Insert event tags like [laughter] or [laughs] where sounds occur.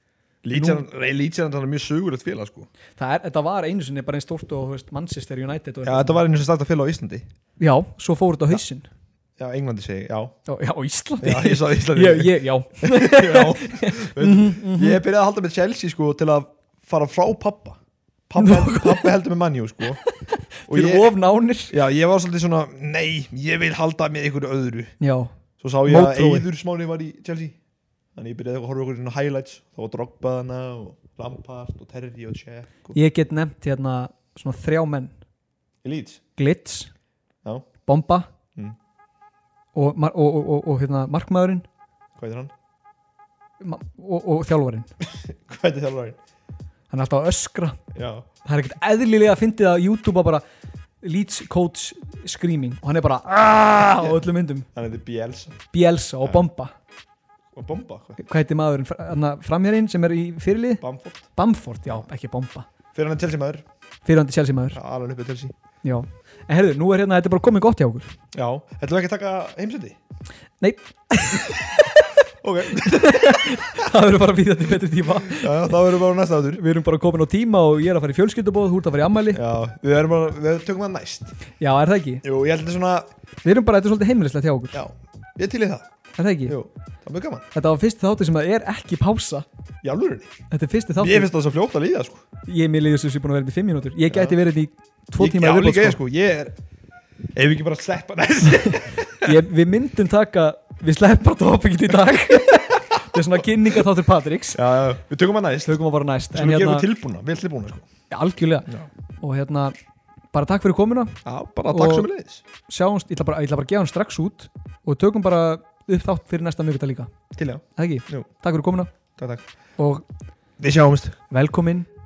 Leeds er- Nei, Leeds er hann mjög sögulegt félag sko Það er, þetta var einu sinni bara einn stórt og, þú veist, Manchester United og Já, þetta var einu sem starta félag á Íslandi Já, svo fór þetta á hausinn Já, Englandi segi, ég, já Já, já, á Íslandi Já, ég sagði Íslandi Ég, ég, já, já, veit, Ég byrjaði að halda með Chelsea sko til að fara frá pappa Pappa, pappa heldur með Manjú sko Og fyrir ég, of nánir já, ég var svolítið svona Nei, ég vil halda með einhverju öðru Já, Svo sá ég að Mótþrói. Eður smáni var í Chelsea Þannig ég byrjaði að horfa okkur svona highlights Það var Drogba hana og Lampard og Terry og Cech og... ég get nefnt hérna svona þrjá menn Elite Glitz, Já, Bomba Mm. og, mar- og, og, og, og hérna, markmaðurinn hvað heitir hann? [laughs] ma- og, og þjálfarinn Hvað heitir þjálfarinn? hann er alltaf að öskra Já, það er ekkert eðlilega að fyndið að YouTube bara Leeds Coach Screaming og hann er bara "Ah!" á öllum myndum hann heitir Bielsa Bielsa og Bomba Og Bomba, hvað? hvað heitir maðurinn, Fra- hérna, framherinn sem er í fyrirlið Bamford Bamford, já, ekki Bomba Fyrir hann er Chelsea maður fyrirhandi Chelsea maður, Já, alveg uppið Chelsea já en herðu, nú er hérna, þetta er bara komið gott hjá okkur Já, ætlum við ekki að taka heimsendi? nei, [laughs] Ok, það verður bara að býta til betri tíma já, þá erum við bara á næsta áttur við erum bara komin á tíma og ég er að fara í fjölskyldubóð þú ert að fara í ammæli, Já, við erum bara, við tökum það næst já, er það ekki Jú, ég held þetta svona, við erum bara, þetta er svolítið heimilislegt hjá okkur, já, ég til í það er það ekki Jú, það er mjög gaman Þetta var fyrsti þáttur sem að er ekki pása Í alvörunni Þetta er fyrsti Ég þáttur finnst það svo fljótt að líða, sko Ég er mér liður sem sé búin að vera hérna í 5 mínútur Ég gæti verið hérna í 2 Ég- tíma Já, líka ég, sko, ég er Ef við ekki bara sleppa næst ég, Við myndum taka Við sleppum bara tópikinn í dag [laughs] Þetta er svona kynninga þáttur Patriks [laughs] Já, já, við tökum það næst Þau koma bara næst Svo En við hérna, gerum tilbúna, vel tilbúna, sko algjörlega Og hérna, bara takk fyrir komuna Já, bara Og- takk sem við leiðis Sjáumst, ég ætla bara, ég ætla bara að gefa hann strax út Og tökum bara upp þátt fyrir næsta mjög líka Til já, Það ekki? Jú. Takk fyrir komuna takk, takk Og Við sjáumst velkomin